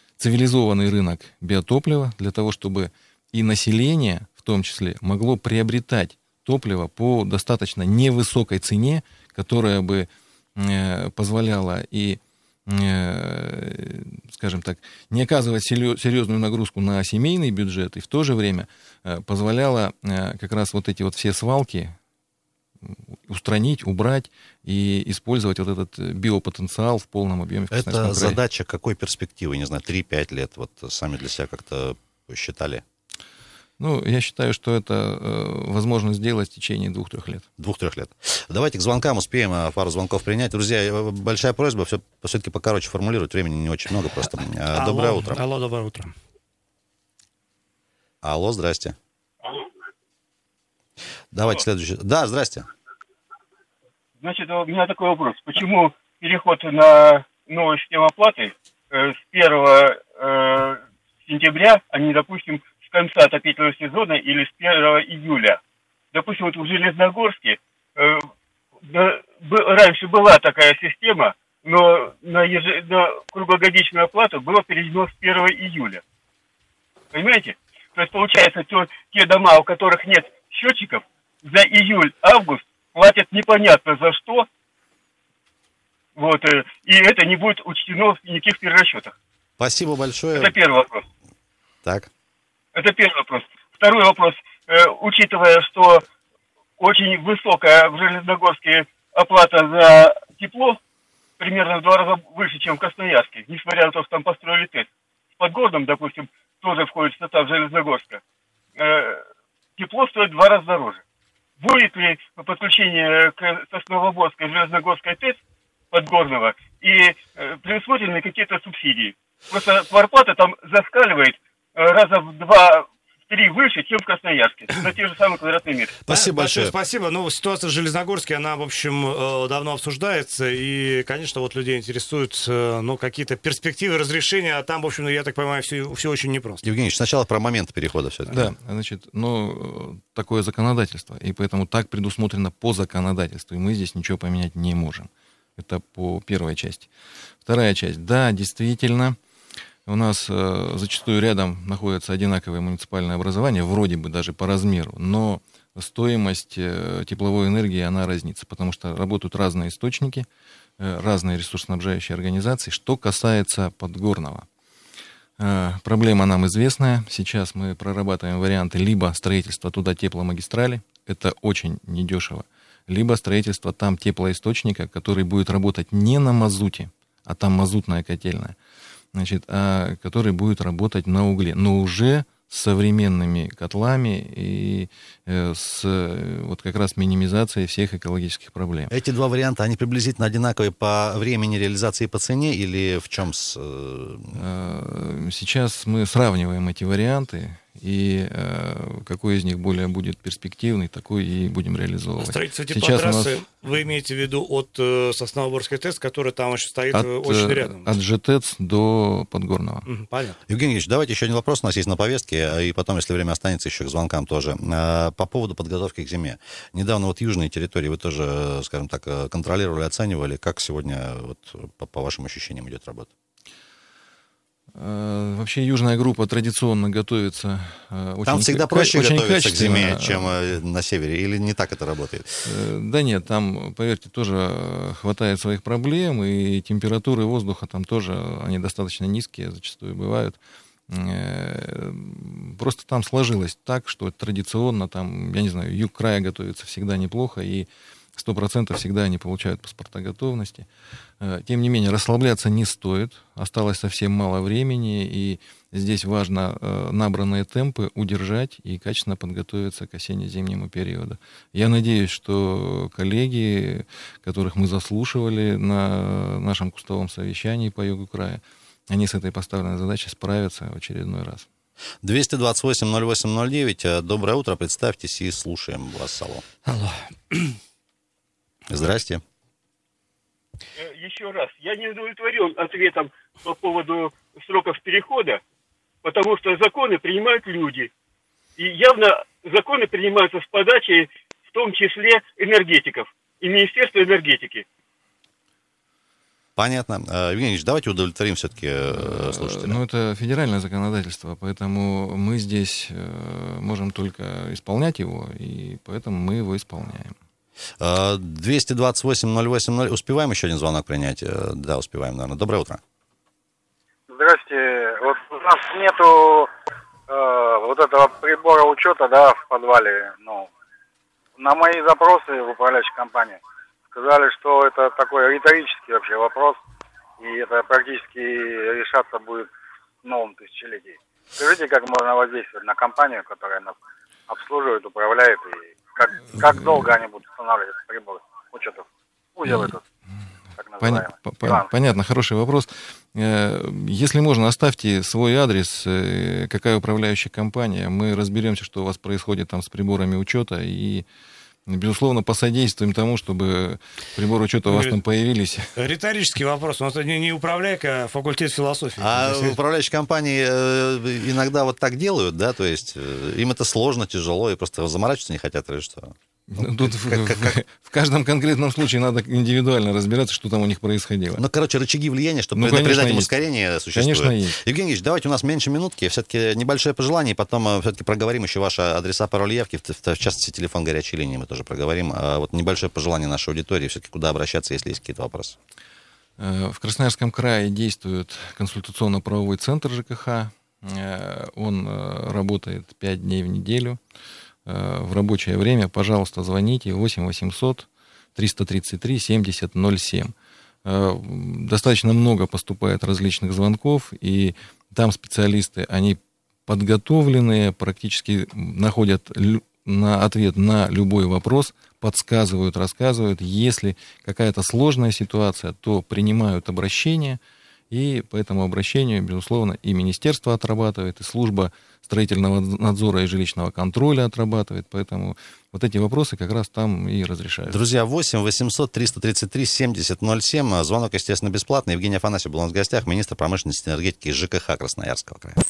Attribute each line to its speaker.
Speaker 1: цивилизованный рынок биотоплива для того, чтобы и население, в том числе, могло приобретать топливо по достаточно невысокой цене, которая бы э, позволяла и, э, скажем так, не оказывать серьезную нагрузку на семейный бюджет, и в то же время э, позволяла э, как раз вот эти вот все свалки устранить, убрать и использовать вот этот э, биопотенциал в полном объеме. в
Speaker 2: Это
Speaker 1: крае.
Speaker 2: задача какой перспективы? Не знаю, 3-5 лет. Вот сами для себя как-то считали.
Speaker 1: Ну, я считаю, что это э, возможно сделать в течение двух-трех лет.
Speaker 2: Двух-трех лет. Давайте к звонкам успеем а, пару звонков принять. Друзья, э, большая просьба все, все-таки покороче формулировать. Времени не очень много просто. А, Доброе
Speaker 3: Алло,
Speaker 2: утро.
Speaker 3: Алло, доброе утро.
Speaker 2: Алло, здрасте. Давайте следующий. Да, здрасте.
Speaker 4: Значит, у меня такой вопрос. Почему переход на новую систему оплаты э, с 1 э, сентября, а не, допустим, с конца отопительного сезона или с 1 июля? Допустим, вот в Железногорске э, да, бы- раньше была такая система, но на, еже- на круглогодичную оплату было переведено с 1 июля. Понимаете? То есть, получается, то- те дома, у которых нет счетчиков, за июль-август платят непонятно за что. Вот, э, и это не будет учтено в никаких перерасчетах.
Speaker 2: Спасибо большое.
Speaker 4: Это первый вопрос.
Speaker 2: Так.
Speaker 4: Это первый вопрос. Второй вопрос. Э, учитывая, что очень высокая в Железногорске оплата за тепло, примерно в два раза выше, чем в Красноярске, несмотря на то, что там построили ТЭС. В Подгорном, допустим, тоже входит в состав Железногорска. Э, тепло стоит в два раза дороже. Будет ли подключение к Сосновоборской Железногорской ТЭС Подгорного и э, предусмотрены какие-то субсидии? Просто кварплата там заскаливает э, раза в два три выше, чем в Красноярске, на те же самые квадратные метры.
Speaker 2: Спасибо
Speaker 3: Да,
Speaker 2: большое.
Speaker 3: Спасибо. Ну, ситуация в Железногорске, она, в общем, э, давно обсуждается. И, конечно, вот людей интересуют, э, ну, какие-то перспективы разрешения. А там, в общем, ну, я так понимаю, все, все очень непросто.
Speaker 2: Евгений, сначала про момент перехода все-таки.
Speaker 1: Да, значит, ну, э, такое законодательство, и поэтому так предусмотрено по законодательству, и мы здесь ничего поменять не можем. Это по первой части. Вторая часть. Да, действительно, у нас э, зачастую рядом находятся одинаковые муниципальные образования, вроде бы даже по размеру, но стоимость э, тепловой энергии, она разнится, потому что работают разные источники, э, разные ресурсоснабжающие организации. Что касается Подгорного, Э, Проблема нам известная. Сейчас мы прорабатываем варианты либо строительства туда тепломагистрали, это очень недешево, либо строительство там теплоисточника, который будет работать не на мазуте, а там мазутная котельная, значит, а который будет работать на угле, но уже с современными котлами и э, с э, вот как раз минимизацией всех экологических проблем.
Speaker 2: Эти два варианта, они приблизительно одинаковые по времени реализации и по цене или в чем с... э,
Speaker 1: Э, Сейчас мы сравниваем эти варианты, и э, какой из них более будет перспективный, такой и будем реализовывать.
Speaker 3: Строительство
Speaker 1: Сейчас у нас
Speaker 3: теплотрассы, вы имеете в виду от э, Сосновоборской ТЭС, который там еще стоит
Speaker 1: от,
Speaker 3: э, очень
Speaker 1: э,
Speaker 3: рядом?
Speaker 1: от ЖТЭЦ до Подгорного.
Speaker 3: Мгм, Понятно.
Speaker 2: Евгений Ильич, давайте еще один вопрос у нас есть на повестке, а и потом, если время останется, еще к звонкам тоже. А, По поводу подготовки к зиме. Недавно вот южные территории вы тоже, э, скажем так, э, контролировали, оценивали. Как сегодня, вот, по, по вашим ощущениям, идет работа?
Speaker 1: Э, Вообще южная группа традиционно готовится э, очень
Speaker 2: Там всегда проще
Speaker 1: очень
Speaker 2: готовиться к зиме, чем э, на севере, или не так это работает?
Speaker 1: Да нет, там, поверьте, тоже хватает своих проблем, и температуры воздуха там тоже, они достаточно низкие зачастую бывают. Просто там сложилось так, что традиционно там, я не знаю, юг края готовится всегда неплохо, и сто процентов всегда они получают паспорта готовности. Э, Тем не менее, расслабляться не стоит. Осталось совсем мало времени, и здесь важно э, набранные темпы удержать и качественно подготовиться к осенне-зимнему периоду. Я надеюсь, что коллеги, которых мы заслушивали на нашем кустовом совещании по югу края, они с этой поставленной задачей справятся в очередной раз.
Speaker 2: 228-08-09. Э, Доброе утро, представьтесь и слушаем вас, алло. Здрасте.
Speaker 4: Э, Еще раз, я не удовлетворен ответом по поводу сроков перехода, потому что законы принимают люди. И явно законы принимаются с подачи, в том числе энергетиков и Министерства энергетики.
Speaker 2: Понятно. Э, Евгений Ильич, давайте удовлетворим все-таки
Speaker 1: Э,
Speaker 2: слушателя.
Speaker 1: Ну, это федеральное законодательство, поэтому мы здесь можем только исполнять его, и поэтому мы его исполняем.
Speaker 2: Э, 228-08-0. Успеваем еще один звонок принять? Э, Да, успеваем, наверное. Доброе утро.
Speaker 5: Здрасте. Вот у нас нету э, вот этого прибора учета, да, в подвале. Ну, на мои запросы в управляющей компании сказали, что это такой риторический вообще вопрос, и это практически решаться будет в новом тысячелетии. Скажите, как можно воздействовать на компанию, которая нас обслуживает, управляет, и как, как долго они будут устанавливать этот прибор учета? Узел этот,
Speaker 1: Поня-
Speaker 5: называемый.
Speaker 1: по- по-
Speaker 5: Иван.
Speaker 1: понятно, хороший вопрос. Э, Если можно, оставьте свой адрес, э, какая управляющая компания. Мы разберемся, что у вас происходит там с приборами учета и Безусловно, посодействуем тому, чтобы приборы учета у вас там появились.
Speaker 3: Риторический вопрос. У нас не, не управляйка, а факультет философии.
Speaker 2: А
Speaker 3: Если-
Speaker 2: управляющие компании э, иногда вот так делают, да, то есть э, им это сложно, тяжело, и просто заморачиваться не хотят, или что?
Speaker 1: Тут в, в- в каждом конкретном случае надо индивидуально разбираться, что там у них происходило.
Speaker 2: Ну, короче, рычаги влияния, чтобы
Speaker 1: Ну, конечно,
Speaker 2: им ускорение, существуют.
Speaker 1: Конечно, есть.
Speaker 2: Евгений Ильич, давайте у нас меньше минутки, все-таки небольшое пожелание, и потом все-таки проговорим еще ваши адреса, пароль явки, в, в- в частности, телефон горячей линии мы тоже проговорим. А вот небольшое пожелание нашей аудитории, все-таки куда обращаться, если есть какие-то вопросы.
Speaker 1: Э, в Красноярском крае действует консультационно-правовой центр ЖКХ. Э, он э, работает 5 дней в неделю. В рабочее время, пожалуйста, звоните 8 800 333 70 07. Достаточно много поступает различных звонков, и там специалисты, они подготовленные, практически находят на ответ на любой вопрос, подсказывают, рассказывают. Если какая-то сложная ситуация, то принимают обращение, и по этому обращению, безусловно, и министерство отрабатывает, и служба строительного надзора и жилищного контроля отрабатывает. Поэтому вот эти вопросы как раз там и разрешаются.
Speaker 2: Друзья, 8 800 333 7007. Звонок, естественно, бесплатный. Евгений Афанасьев был у нас в гостях, министр промышленности и энергетики ЖКХ Красноярского края.